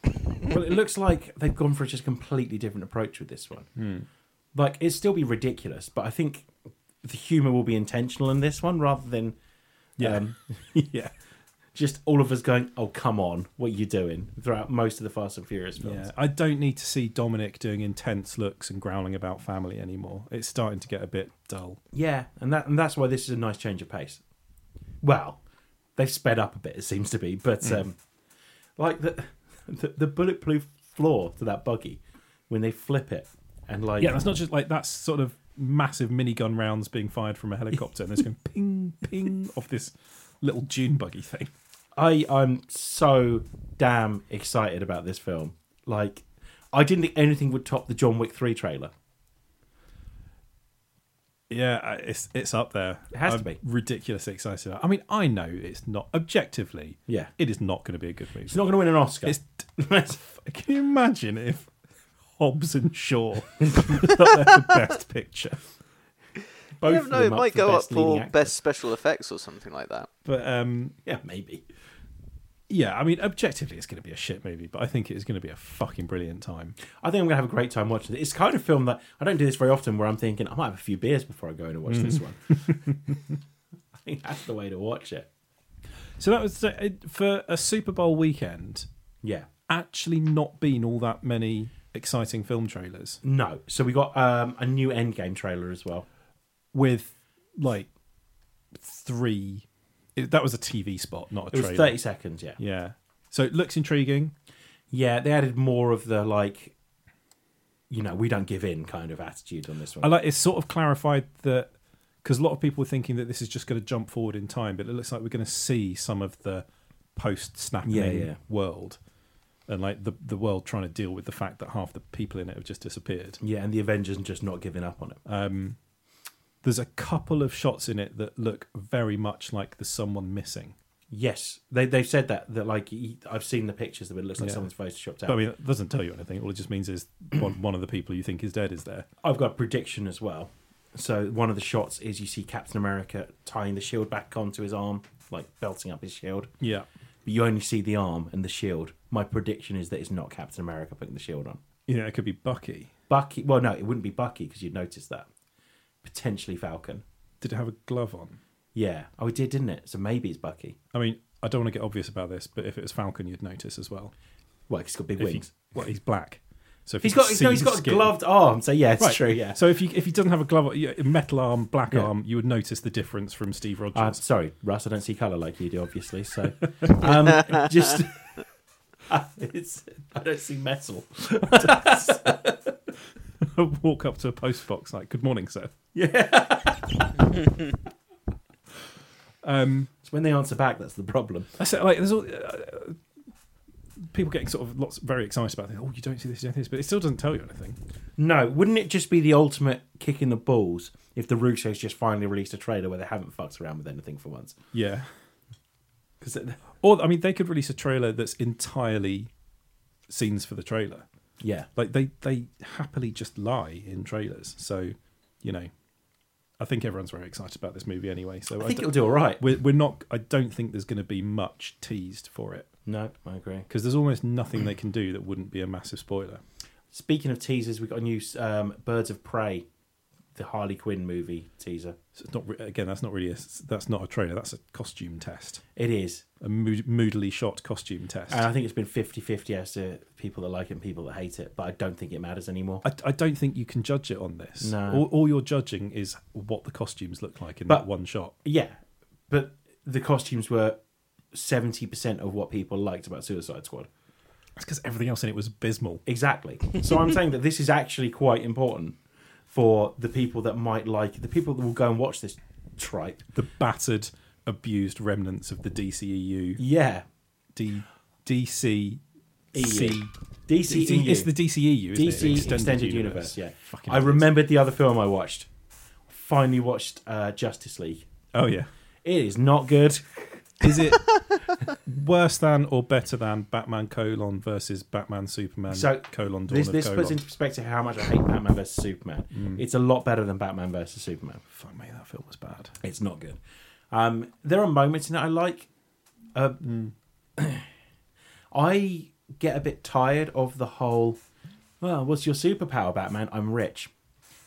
well, it looks like they've gone for a just completely different approach with this one. Hmm. Like it'd still be ridiculous, but I think the humor will be intentional in this one rather than Yeah. um, yeah, just all of us going, "Oh, come on, what are you doing?" Throughout most of the Fast and Furious films. Yeah, I don't need to see Dominic doing intense looks and growling about family anymore. It's starting to get a bit dull. Yeah, and that and that's why this is a nice change of pace. Well, they've sped up a bit, it seems to be, but Mm. um, like the, the the bulletproof floor to that buggy when they flip it and like Yeah, that's not just like that's sort of massive minigun rounds being fired from a helicopter and it's going ping ping off this little dune buggy thing. I I'm so damn excited about this film. Like, I didn't think anything would top the John Wick three trailer. Yeah, I- it's it's up there. It has to I'm be. ridiculously excited. I mean, I know it's not objectively. Yeah. it is not going to be a good movie. It's not going to win an Oscar. It's, can you imagine if Hobbs and Shaw got the best picture? I Both don't of know, them it might for go up best leading for actor. best special effects or something like that. But um, Yeah, maybe. Yeah, I mean, objectively, it's going to be a shit movie, but I think it is going to be a fucking brilliant time. I think I'm gonna have a great time watching it. It's the kind of film that I don't do this very often, where I'm thinking I might have a few beers before I go in and watch Hmm. this one. I think that's the way to watch it. So that was uh, for a Super Bowl weekend. Yeah. Actually, not been all that many exciting film trailers No. So we got um, a new Endgame trailer as well. with like three. It, that was a TV spot, not It a was trailer. 30 seconds. Yeah. Yeah, so it looks intriguing. Yeah. They added more of the like, you know, we don't give in kind of attitude on this one. I like it's sort of clarified that because a lot of people were thinking that this is just going to jump forward in time, but it looks like we're going to see some of the post snapping Yeah, yeah. world and like the the world trying to deal with the fact that half the people in it have just disappeared. yeah, and the Avengers just not giving up on it. Uh, There's a couple of shots in it that look very much like there's someone missing. yes, they they've said that that like y- I've seen the pictures, but it looks like Yeah. someone's photoshopped out. But I mean, it doesn't tell you anything. All it just means is one, one of the people you think is dead is there. I've got a prediction as well. So one of the shots is you see Captain America tying the shield back onto his arm, like belting up his shield. Yeah. But you only see the arm and the shield. My prediction is that it's not Captain America putting the shield on. You know, it could be Bucky. Bucky, well, no, it wouldn't be Bucky because you'd notice that. Potentially Falcon. Did it have a glove on? Yeah. Oh, it did, didn't it? So maybe it's Bucky. I mean, I don't want to get obvious about this, but if it was Falcon, you'd notice as well. Well, 'cause he's got big If you- wings. well, he's black. So if He's you can got see no, he's his got a skin- gloved arm. So yeah, it's Right. true. Yeah. So if you if he doesn't have a glove, a metal arm, black Yeah. arm, you would notice the difference from Steve Rogers. Uh, sorry, Russ. I don't see color like you do, obviously. So, um, just it's, I don't see metal. Walk up to a post box like, "Good morning, sir." Yeah. Um, It's when they answer back that's the problem. That's it. Like, there's all uh, people getting sort of lots very excited about. it. Oh, you don't see this, you don't see this, but it still doesn't tell you anything. No, wouldn't it just be the ultimate kick in the balls if the Russo's just finally released a trailer where they haven't fucked around with anything for once? Yeah. Because Or I mean, they could release a trailer that's entirely scenes for the trailer. yeah, Like they they happily just lie in trailers. So, you know, I think everyone's very excited about this movie anyway. So I think don't- it'll do all right. we're, we're not. I don't think there's going to be much teased for it No, I agree. because there's almost nothing they can do that wouldn't be a massive spoiler. Speaking of teasers, we got a new um, Birds of Prey, the Harley Quinn movie teaser. So it's not re- again. That's not really. A, that's not a trailer. That's a costume test. It is, A mood, moodily shot costume test. and I think it's been 50-50 as to people that like it and people that hate it. But I don't think it matters anymore. Uh, I, I don't think you can judge it on this. No. All, all you're judging is what the costumes look like in But- that one shot. Yeah, but the costumes were seventy percent of what people liked about Suicide Squad. That's because everything else in it was abysmal. Exactly. So I'm saying that this is actually quite important for the people that might like the people that will go and watch this tripe. The battered, abused remnants of the DCEU. Yeah. D, DC. EU. C- E DC It's, it's the DCEU, isn't DC it? E extended, universe. Yeah. Fucking I idiots. remembered the other film I watched. Finally watched uh, Justice League. Oh, yeah. It is not good. Is it worse than or better than Batman colon versus Batman Superman So, colon Dawn This, of this colon? puts into perspective how much I hate Batman versus Superman. It's a lot better than Batman versus Superman. Fuck me, that film was bad. It's not good. Um, there are moments in it I like. Uh, I get a bit tired of the whole. Well, what's your superpower, Batman? I'm rich.